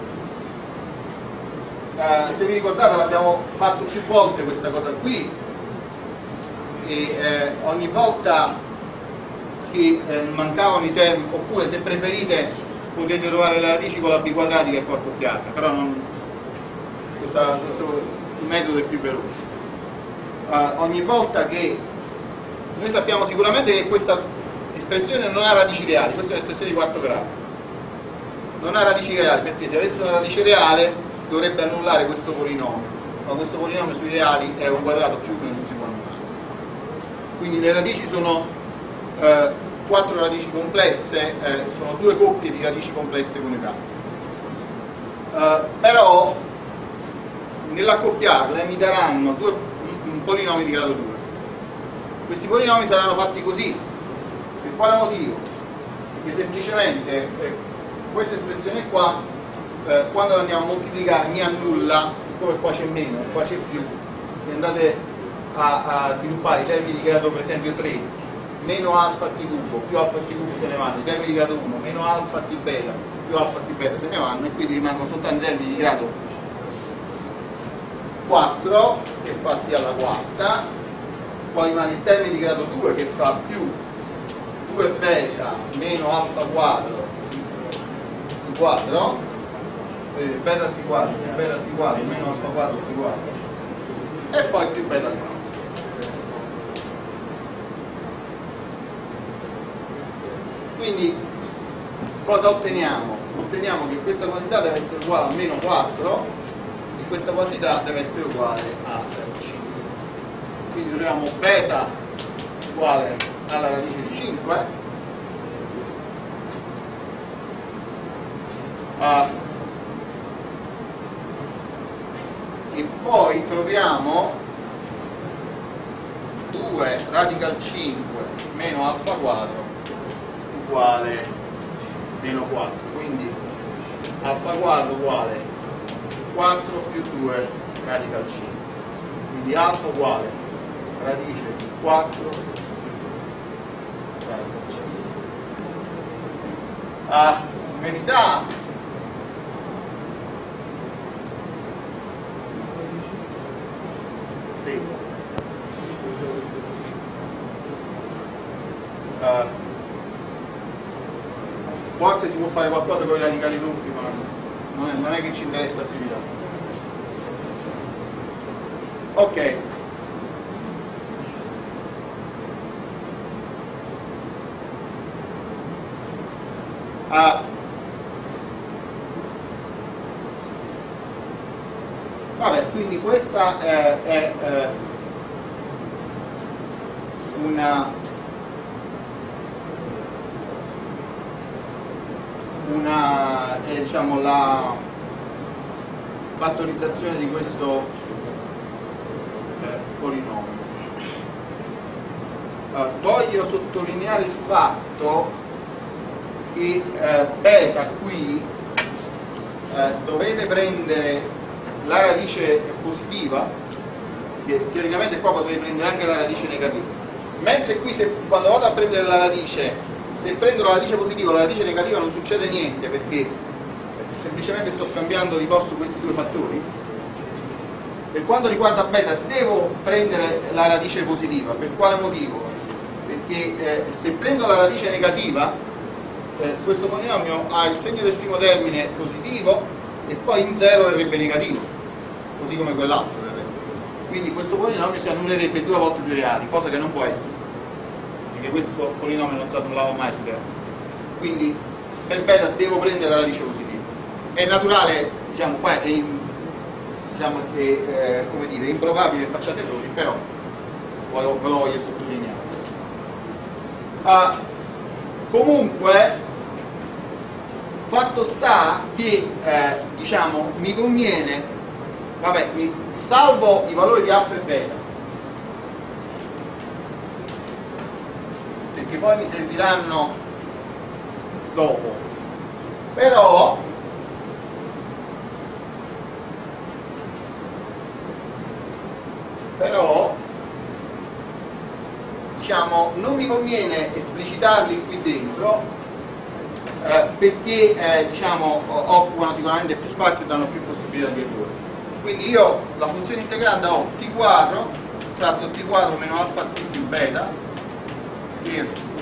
Eh, se vi ricordate l'abbiamo fatto più volte questa cosa qui. E eh, ogni volta che eh, mancavano i termini oppure se preferite potete trovare le radici con la b quadratica e poi accoppiarla però non, questa, questo metodo è più veloce. Uh, ogni volta che noi sappiamo sicuramente che questa espressione non ha radici reali questa è un'espressione di quarto grado. Non ha radici reali perché se avesse una radice reale dovrebbe annullare questo polinomio ma questo polinomio sui reali è un quadrato più che non si può annullare. Quindi le radici sono eh, quattro radici complesse eh, sono due coppie di radici complesse coniugate uh, però nell'accoppiarle mi daranno due polinomi di grado 2 questi polinomi saranno fatti così per quale motivo? perché semplicemente eh, questa espressione qua eh, quando la andiamo a moltiplicare mi annulla siccome qua c'è meno qua c'è più se andate a, a, sviluppare i termini di grado per esempio 3 meno alfa t cubo più alfa t cubo se ne vanno i termini di grado 1 meno alfa t beta più alfa t beta se ne vanno e quindi rimangono soltanto i termini di grado 4 che fa t alla quarta poi rimane il termine di grado 2 che fa più 2 beta meno alfa quadro t quadro eh, beta t quadro beta t quadro meno alfa quadro t quadro e poi più beta t quadro quindi cosa otteniamo? otteniamo che questa quantità deve essere uguale a meno 4 questa quantità deve essere uguale a 5 quindi troviamo beta uguale alla radice di 5 uh, e poi troviamo 2 radical 5 meno alfa quadro uguale meno 4 quindi alfa quadro uguale 4 più 2 radical 5 quindi alfa uguale radice di 4 più 2 radical 5 ah, in verità! Sì. ah, forse si può fare qualcosa con i radicali doppi ma non è, non è che ci interessa più di tanto ok ah. vabbè quindi questa è, è, è una una è diciamo, la fattorizzazione di questo eh, polinomio. Eh, voglio sottolineare il fatto che eh, beta qui eh, dovete prendere la radice positiva, che teoricamente qua potete prendere anche la radice negativa, mentre qui se, quando vado a prendere la radice se prendo la radice positiva o la radice negativa non succede niente perché semplicemente sto scambiando di posto questi due fattori. Per quanto riguarda beta devo prendere la radice positiva. Per quale motivo? Perché eh, se prendo la radice negativa eh, questo polinomio ha il segno del primo termine positivo e poi in zero verrebbe negativo così come quell'altro del resto quindi questo polinomio si annullerebbe due volte sui reali cosa che non può essere perché questo polinomio non si annullava mai su reale. Quindi per beta devo prendere la radice positiva. È naturale, diciamo, qua è, in, diciamo, è eh, come dire, improbabile che facciate errori, però ve lo voglio sottolineare. Uh, comunque, fatto sta che eh, diciamo, mi conviene, vabbè, mi salvo i valori di alfa e beta. Che poi mi serviranno dopo. Però però diciamo non mi conviene esplicitarli qui dentro eh, perché eh, diciamo occupano sicuramente più spazio e danno più possibilità di errore quindi io la funzione integranda ho t quadro tratto t quadro meno alfa t più beta per